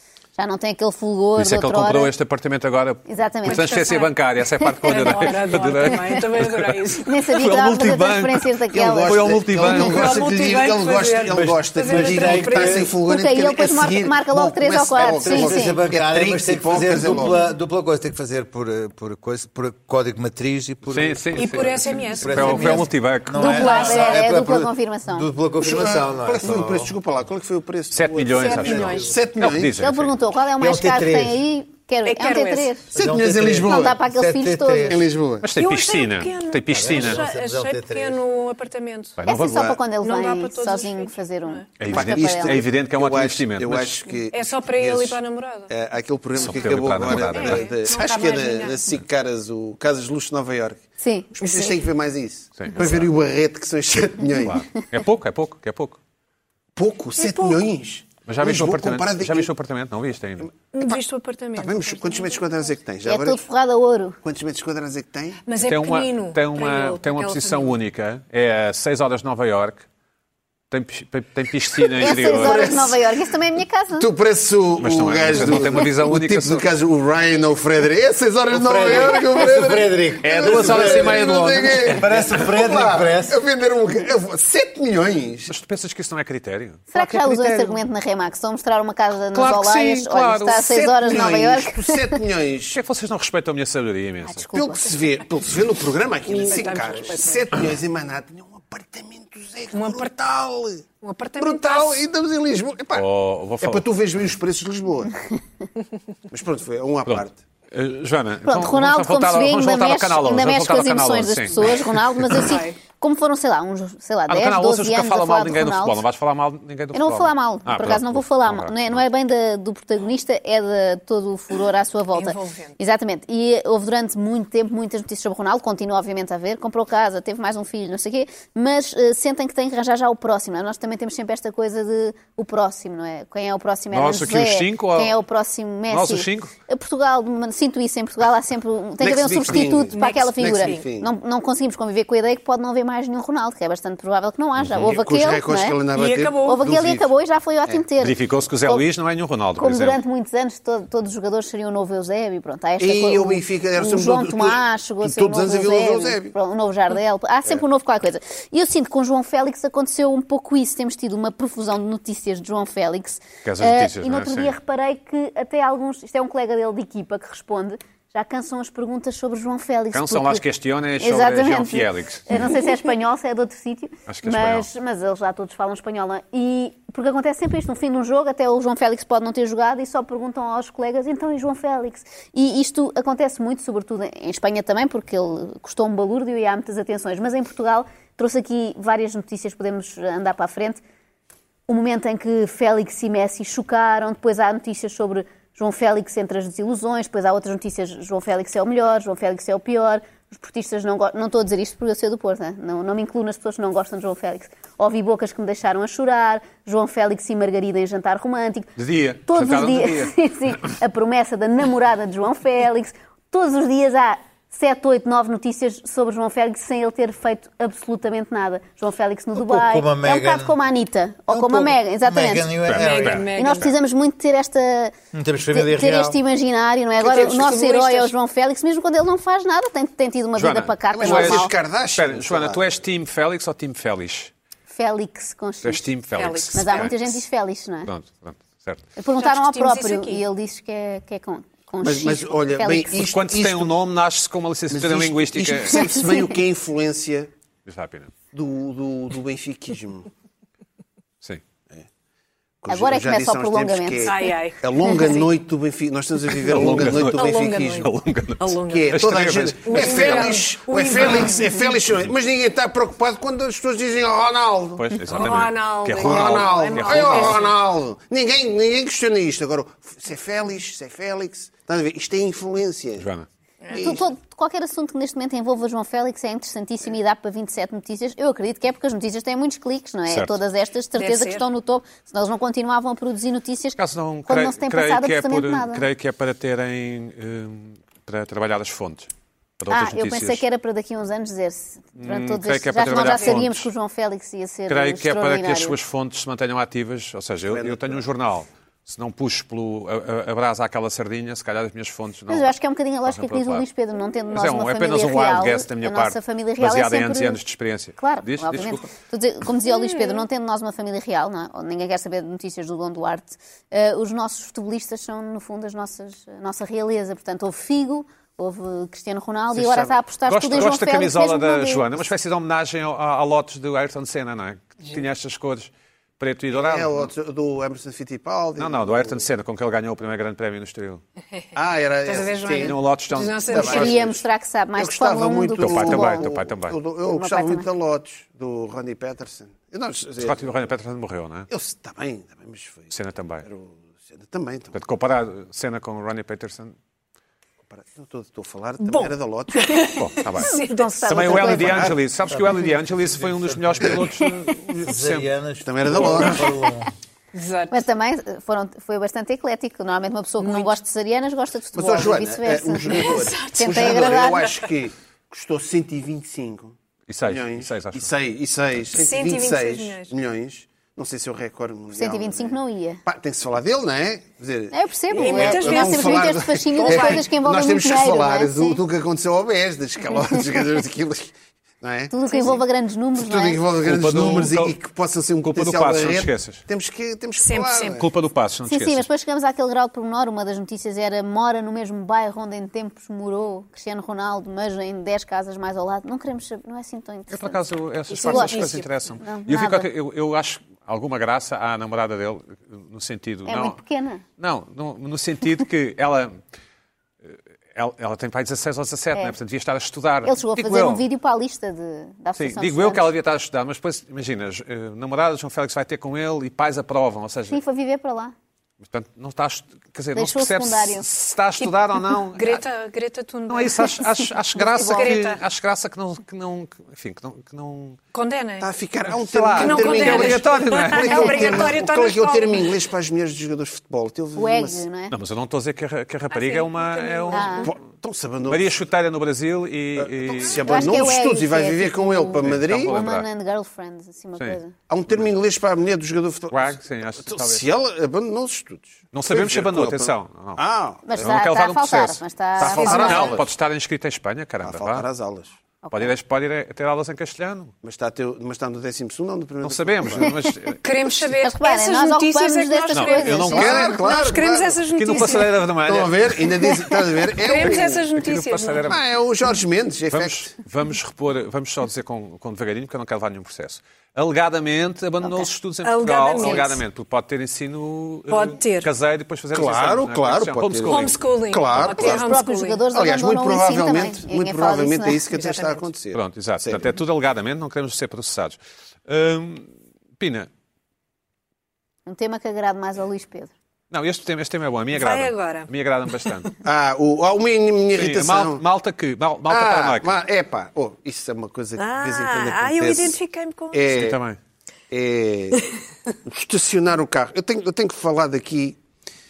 Já não tem aquele fulgor Por isso é de que ele outrora. comprou este apartamento agora. Exatamente. Por transferência Descansar. bancária, essa é a parte que eu adorei. Adoro, adoro também. então Também adorei isso. Nem sabia Foi ao que dava para fazer multibanco. transferências Ele daquelas. gosta, Foi ao ele multibanco. Ele Foi ao gosta que lhe digam- multibanco ele gosta, ele gosta fazer- que lhe fazer digam que está transferência. sem fulgor Porque aí ele depois marca- marca logo três ou quatro, sim, Tem que sim. fazer É bancária, mas tem que fazer é dupla, dupla. dupla coisa. Tem que fazer por, eh, por, coisa, por código matriz e por. Sim, sim. E por é sim. SMS. Foi ao- foi ao multibanco. Não Dupla, não, é- é por- dupla por- confirmação. Dupla confirmação, não Qual é é? que foi o preço? Desculpa lá, qual é que foi o preço? 7 milhões, Sete acho eu. milhões. 7 É o que milhões. dizem. Ele perguntou qual é o É mais um caro que T3. tem aí. Quero, é um quero T3. esse. 7 milhões em Lisboa. Não dá para aqueles filhos todos. Em Lisboa. Mas tem Eu achei piscina. pequeno. Tem piscina. Achei- Não, Achei não tem três. pequeno o apartamento. Vai, não Essa é vamos só lá. para quando ele Não dá para vem todos os sozinho filhos, fazer não um. é? É uma evidente, escaparela. é evidente que é um Eu ótimo acho- investimento. Eu mas- acho que. É só para ele e para a namorada. É, há aquele programa Só que para ele acabou e para a agora. namorada, de- não é? de- Não acho dá que é mais na, ninguém. na SIC Caras, o Casas de Luxo de Nova Iorque. Sim. Os portugueses Sim. têm que ver mais isso. Sim, para ver o barrete que são 7 milhões. Claro. É pouco, é pouco, é pouco. Pouco, 7 É pouco. milhões. Mas já viste o Lisboa apartamento? comparado Já a- viste o apartamento? Não viste ainda? Não viste o apartamento. Pá, tá, vamos, quantos metros quadrados é que tens? Já É agora, tudo forrado a ouro. quantos metros quadrados é que tem? Mas é tem pequenino. uma, tem para uma, ele, é tem uma para ele posição também. única. É a 6 horas de Nova York. Tem, pis- tem piscina É 6 horas interior. de Nova Iorque. Isso também é a minha casa. Tu pareces o, Mas o não é, gajo mas do. não tem uma visão o única tipo do sobre- caso, o Ryan ou o Frederick. É 6 horas de Nova Iorque, o Parece o Frederick. Frederick. É duas horas e meia de Não sei Londres. quê. Parece o Frederick, Opa, parece. Eu vender um. 7 milhões. Mas tu pensas que isso não é critério? Será que já usou esse critério. argumento na Remax? Estão a mostrar uma casa nas Claro que sim, Olaias, olha, claro. está a 6 Sete horas de Nova milhões Iorque. Por 7 milhões. Por que é que vocês não respeitam a minha sabedoria imensa? Ah, desculpa. Pelo que se vê, pelo que se vê no programa aqui, Ih, de cinco estamos caras, respeitando. 7 milhões em Maná tinha um apartamento Zé, Um apart- brutal. um apartamento Brutal, aço. e estamos em Lisboa. Epá, Oh, vou é falar. para tu veres bem os preços de Lisboa. Mas pronto, foi um à parte. Eh, Joana, Pronto, então, Ronaldo, vamos como voltar, se vê, vamos ainda voltar ao mexe, canal 11. ainda vamos mexe com voltar as ao canal emoções 11, das sim. pessoas, Ronaldo, mas eu Ai. sinto, como foram, sei lá, uns, sei lá, Ah, no 10, canal 11 eu 12 nunca anos a falo mal falar de de ninguém do futebol. Não Ronaldo. vais falar mal de ninguém do futebol. Eu não vou falar mal, Ah, por pronto, acaso não vou falar ok. mal. Não é, não é bem da- do protagonista, é de todo o furor à sua volta. Envolvente. Exatamente. E houve durante muito tempo muitas notícias sobre o Ronaldo, continua obviamente a haver, comprou casa, teve mais um filho, não sei o quê, mas eh, sentem que têm que arranjar já o próximo. não é? Nós também temos sempre esta coisa de o próximo, não é? Quem é o próximo é Nós José, aqui os cinco, ou- quem é o próximo Messi. Nós os cinco? Eh, Portugal, mano, sinto isso, em Portugal há sempre um- tem que Next haver um big substituto thing. para aquela Next- next figura. big thing. Não, não conseguimos conviver com a ideia que pode não haver mais nenhum Ronaldo, que é bastante provável que não haja. Uhum. Houve Com os aquele, recordes não é? que ele andava a E ter, acabou. Houve aquele e duvido. acabou e já foi ótimo ter. É. Verificou-se que o Zé Como- Luís não é nenhum Ronaldo, por Como exemplo. durante muitos anos todo- todos os jogadores seriam o novo Eusébio, pronto, há esta E coisa. o Benfica era o sempre João todo- Tomás todo- chegou a ser todos o os novo anos havia o novo Eusébio, Eusébio. pronto, o novo Jardel, É. há sempre um novo qualquer coisa. E eu sinto que com o João Félix aconteceu um pouco isso, temos tido uma profusão de notícias de João Félix. Que essas Eh, notícias, não e no é? outro Sim. dia reparei que até alguns, isto é um colega dele de equipa que responde, já cansam as perguntas sobre João Félix. Cansam porque- as questões é sobre Exatamente. João Félix. Eu não sei se é espanhol, se é de outro sítio, Acho que é mas, mas eles lá todos falam espanhola. E porque acontece sempre isto, no fim de um jogo, até o João Félix pode não ter jogado e só perguntam aos colegas, então e João Félix? E isto acontece muito, sobretudo em Espanha também, porque ele custou um balúrdio e há muitas atenções. Mas em Portugal, trouxe aqui várias notícias, podemos andar para a frente. O momento em que Félix e Messi chocaram, depois há notícias sobre João Félix entre as desilusões, depois há outras notícias, João Félix é o melhor, João Félix é o pior. Os portistas não gostam, não estou a dizer isto porque eu sou do Porto, né? não, não me incluo nas pessoas que não gostam de João Félix. Ouvi bocas que me deixaram a chorar, João Félix e Margarida em jantar romântico. De dia. Todos os Jantaram de dias, sim, sim, a promessa da namorada de João Félix. Todos os dias há 7, 8, 9 notícias sobre João Félix sem ele ter feito absolutamente nada. João Félix no pouco Dubai. como a é um Meghan. bocado como a Anitta, ou Um como a pouco Megan, exatamente. Meghan e o é Hum, Espera, Harry. espera. E nós precisamos muito ter esta. Não temos família ter real. este imaginário, não é? Agora temos o nosso herói é o futebolistas. João Félix, mesmo quando ele não faz nada, tem, tem tido uma Joana, vida pacata Mas tu és- vocês normal. Kardashian. Espera, Joana, tu és time Félix ou time Félix? Félix com X. Tu és time Félix. Félix. Mas há muita gente que diz Félix, não é? Pronto, pronto, certo. Perguntaram Já ao discutimos isso próprio aqui. e ele diz que é, que é com. com Mas, X, mas com olha, bem, Félix. Porque isto, quando se tem isto- um nome, nasce-se com uma mas licenciatura isto, em linguística. isto percebe-se bem o que é a influência Isto vale a pena. do, do, do benfiquismo. Sim. Que eu Agora é que já disse começa há o uns tempos prolongamento. que Ai, ai. É a longa noite do Benfica. Nós estamos a viver a longa longa, noite do noite. A longa benfiquismo. noite. Alonga. Que é, As toda a trevas. gente. É O Félix, inverno. é O Félix, é Félix. Mas ninguém está preocupado quando as pessoas dizem "Oh, Ronaldo. oh, Pois, exatamente. Ronaldo. Que é Ronaldo. Que é Olha o Ronaldo. Ronaldo. Ninguém, ninguém questiona isto. Agora, se é Félix, se é Félix. Estás a ver? Isto é influência. Joana. Tu- todo- qualquer assunto que neste momento envolva João Félix é interessantíssimo e dá para 27 notícias. Eu acredito que é porque as notícias têm muitos cliques, não é? Certo. Todas estas, de certeza ser. que estão no topo, senão eles não continuavam a produzir notícias Caso não, quando creio, não se tem creio passado que é absolutamente por- nada. Creio que é para terem. hum, para trabalhar as fontes. Para Ah, outras eu notícias. pensei que era para daqui a uns anos dizer-se. Durante todos creio estes, que é para já, nós trabalhar já sabíamos fontes. que o João Félix ia ser Creio que é para que as extraordinário. suas fontes se mantenham ativas. Ou seja, eu, eu tenho um jornal. Se não puxo pelo, a, a- a brasa àquela sardinha, se calhar as minhas fontes não. Mas eu acho que é um bocadinho a lógica Passam que diz para o lá. Luís Pedro, não tendo Mas nós é, um- uma é apenas família um wild real, guess da minha a parte, nossa família real baseada é em sempre... anos e anos de experiência. Claro, Diz, diz, obviamente. desculpa. Estou a dizer, como dizia o Luís Pedro, não tendo nós uma família real, não é? Ou ninguém quer saber de notícias do Dom Duarte, eh, os nossos futebolistas são, no fundo, as nossas, a nossa realeza. Portanto, houve Figo, houve Cristiano Ronaldo e agora Sabe, está a apostar gosto, tudo em João gosto da Félix. camisola mesmo que não da dê. Joana, uma espécie de homenagem ao- à, à Lotus do Ayrton Senna, não é? Que tinha estas cores preto e dourado. É o outro, do Emerson Fittipaldi. Não, não, do Ayrton Senna, com que ele ganhou o primeiro grande prémio no Estoril. Ah, era. Estás a ver, sim. Joana? Tinha um Lotus tão- Dos nossos- Eu queria mostrar que sabe Eu mais de gostava Fórmula 1 muito do que de Teu pai futebol. também, teu pai também. Eu, eu meu gostava pai muito da também. Lotus, do Ronnie Peterson. Eu não, Scott Ryan Peterson morreu, não é? eu está bem, está bem, mas foi. Senna também. Era o Senna também. Então, Portanto, comparar Senna com Ronnie Peterson. para- não estou, estou a falar, também Bom. era da Lotus. Bom, está bem. Então, se sabe Também o outra Hélio de coisa. Angelis. Sabes que o Hélio de Angelis foi um dos melhores pilotos de sempre. Arianas. Também era da Lola. Exato. Mas também eh, foram, foi bastante eclético. Normalmente uma pessoa que não gosta de cesarianas gosta de Mas, futebol ó, e Joana, eh, vice-versa. o jogador, o é jogador Tentei eu agradar. acho que custou 125 E seis, milhões. e seis, acho. e seis, e seis, 126 126 milhões. Não sei se é o recorde mundial. 125 é? não ia. Pá, tem que se falar dele, não é? Quer dizer, Eu percebo. E muitas é, vezes- nós temos muito falar- este fascínio das É, coisas que envolvem Nós temos muito que dinheiro. falar não é? do, Sim. do que aconteceu ao é BES, das calotes, daquilo, não é? Tudo o que envolva grandes números, Tudo não é? que envolve grandes Culpa do- números e, cul- e que possam ser um culpa do potencial Passos, da não te rede, esqueças. Temos que, temos que Sempre, falar. é? sempre. Culpa do passo, não te Sim, sim, esqueças. mas depois chegamos àquele grau de pormenor. Uma das notícias era mora no mesmo bairro onde em tempos morou Cristiano Ronaldo, mas em 10 casas mais ao lado. Não queremos saber, não é assim tão Eu, interessante. por acaso, eu- essas partes Isso das gosto. coisas interessam. Não, E eu, fico, nada. eu, eu acho alguma graça à namorada dele, no sentido. É não, muito pequena. Não, no, no sentido que ela. eh, Ela, ela tem pai 16 ou 17, É. né? portanto devia estar a estudar. Ele chegou a Digo fazer eu. um vídeo para a lista de, da Sim, Associação de digo eu que ela Estudantes. devia estar a estudar, mas depois, imagina, eh, namorada, João Félix vai ter com ele e pais aprovam, ou seja, Sim, foi viver para lá. portanto, não está a, estu- quer dizer, não se Deixou o percebe se, secundário. se está a estudar ou não. Greta, Greta Thunberg. Não é isso, acho, acho, acho graça, que, Greta. acho graça que não, que não que- enfim, que não, que não Condenem. Está a ficar. Há um Sei termo, lá, há um não termo em é condenas. inglês. obrigatório, não é? Qual que É o obrigatório, termo- está Qual na é que é o escola. termo em inglês para as mulheres jogadoras de futebol? Teve O uma- Egg, não é? Ah, Não, mas eu não estou a dizer que a, que a rapariga é uma. É um... Pô, Então se abandonou. Maria Chuteira no Brasil e. e- Ah, então Se Eu acho que abandonou é o os estudos Egg, e vai é viver tipo com ele para o- tá Madrid. Vou Woman lembrar. and Girlfriend, assim uma Sim. coisa. Há um termo em inglês para a mulher do jogador de futebol. Quag, sim, acho que Então, talvez. Se ela abandonou os estudos. Não sabemos Foi se abandonou, ver com ela. atenção. Não. Ah, Mas Ela não está, quer está levar a um faltar. processo. Mas está, Está a faltar às Não, aulas. pode estar inscrita em Espanha, Está caramba. a faltar vá. às aulas. Pode ir, pode ir a- ter aulas em castelhano. Mas está, a ter, mas está no 12 ou no primeiro? Não sabemos, mas. Queremos saber Mas reparem, essas nós notícias é ocupamos-nos que nós destas Não, queremos. eu não coisas. quero. Claro, claro. nós queremos claro. essas Aqui notícias. no Passadeira da Estão a Malha. ver? Ainda diz, estás a ver? Queremos É essas Aqui no notícias. Passadeira o, ah, é o Jorge Mendes, é Vamos, facto. vamos repor, vamos só dizer com, com devagarinho, porque eu não quero levar nenhum processo. Alegadamente abandonou os estudos em Portugal. Alegadamente. Alegadamente, porque pode ter ensino eh, Pode ter. caseiro e depois fazer os Claro, exames, não é? Como claro, se chama? pode ter. Homeschooling. Homeschooling. Claro, claro. Pode ter Os próprios homeschooling. jogadores Aliás, muito abandonam o ensino também. provavelmente, Ninguém muito fala disso, provavelmente é não. isso que até está a né? Exatamente. acontecer. Pronto, exato. Sério. Portanto, é tudo alegadamente, não queremos ser processados. Hum, Pina, Um tema que agrada mais ao Luís Pedro. não, este tema, este tema é bom, a mim Vai agrada. agora. Me agrada bastante. Ah, o, ah, o minha, minha Sim, irritação. mal- malta que. mal- malta tá Ah, paranoica. ma- é pá, oh, isso é uma coisa que de vez em quando acontece. Ah, ah, eu identifiquei-me com isso. Eu é, também. é estacionar o carro. Eu tenho, eu tenho que falar daqui